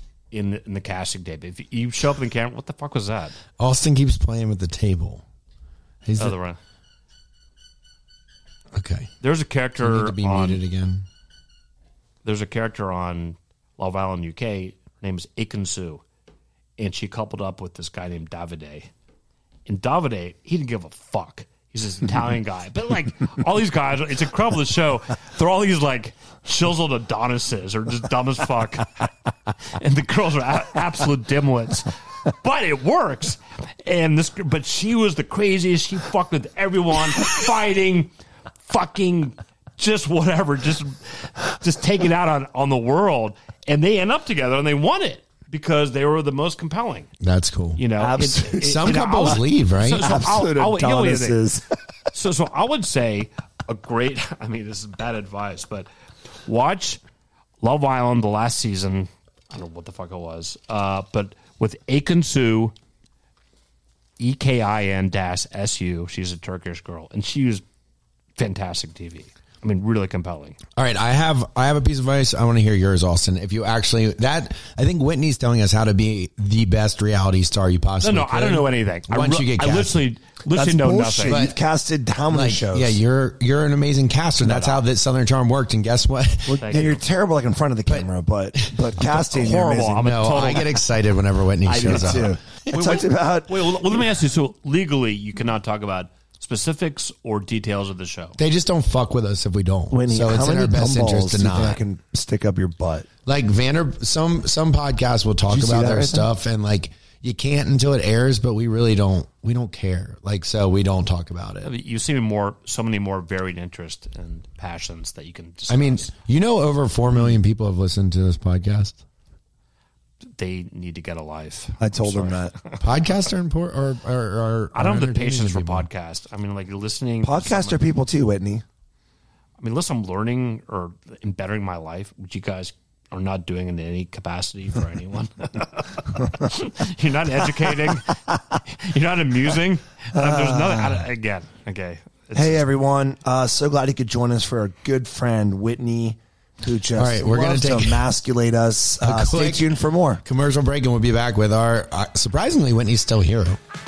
in the, in the casting tape. If you show up in the camera, what the fuck was that? Austin keeps playing with the table. He's Other the, one. okay. There's a You need character to be on muted again. There's a character on Love Island UK. Her name is Aiken Sue, and she coupled up with this guy named Davide. And Davide, he didn't give a fuck. He's this Italian guy, but like all these guys, it's incredible. The show, they're all these like chiseled Adonises or just dumb as fuck, and the girls are a- absolute dimwits. But it works, and this. But she was the craziest. She fucked with everyone, fighting, fucking, just whatever, just just taking out on on the world, and they end up together and they won it because they were the most compelling. That's cool. You know, Abs- Some couples leave, right? Absolute you know, wait a minute. Adonises. so, so I would say a great. I mean, this is bad advice, but watch Love Island the last season. I don't know what the fuck it was, uh, but with Akin Su, E K I N dash S U. She's a Turkish girl, and she was fantastic TV. I mean, really compelling. All right, I have I have a piece of advice. I want to hear yours, Austin. If you actually that, I think Whitney's telling us how to be the best reality star you No, possibly. no, I don't know anything. I, Once re- you get I casted. literally, literally That's know bullshit. nothing. You've casted how many Like, shows? yeah, you're you're an amazing caster. That's how that Southern Charm worked. And guess what? Yeah, you're terrible like in front of the camera, but but casting you're horrible. amazing. I'm a no, total- I get excited whenever Whitney I do shows up. too. I talked about Wait, well, well, let me ask you. So legally, you cannot talk about specifics or details of the show. They just don't fuck with us if we don't. Whitney, so how it's in many our best gumballs interest do to you think I not. can stick up your butt. like Vander, some some podcasts will talk Did you see about that their right there? stuff, and like you can't until it airs. But we really don't. We don't care. Like so, we don't talk about it. You see more, so many more varied interests and passions that you can. Discuss. I mean, you know, over four million people have listened to this podcast. they need to get a life. I told him that. Podcasts are important. Or, or, or I don't have the entertaining patience to for people. podcast. I mean, like you're listening. to Podcasts are someone- people too, Whitney. I mean, unless I'm learning or and bettering my life, which you guys are not doing in any capacity for anyone. you're not educating. you're not amusing. Uh, there's nothing. I Ah. don't- again, okay. It's, Hey everyone, uh, so glad you could join us for our good friend Whitney, who just All right, we're gonna loves take to emasculate us. Uh, stay quick- tuned for more. Commercial break, and we'll be back with our. Uh, surprisingly, Whitney's still here,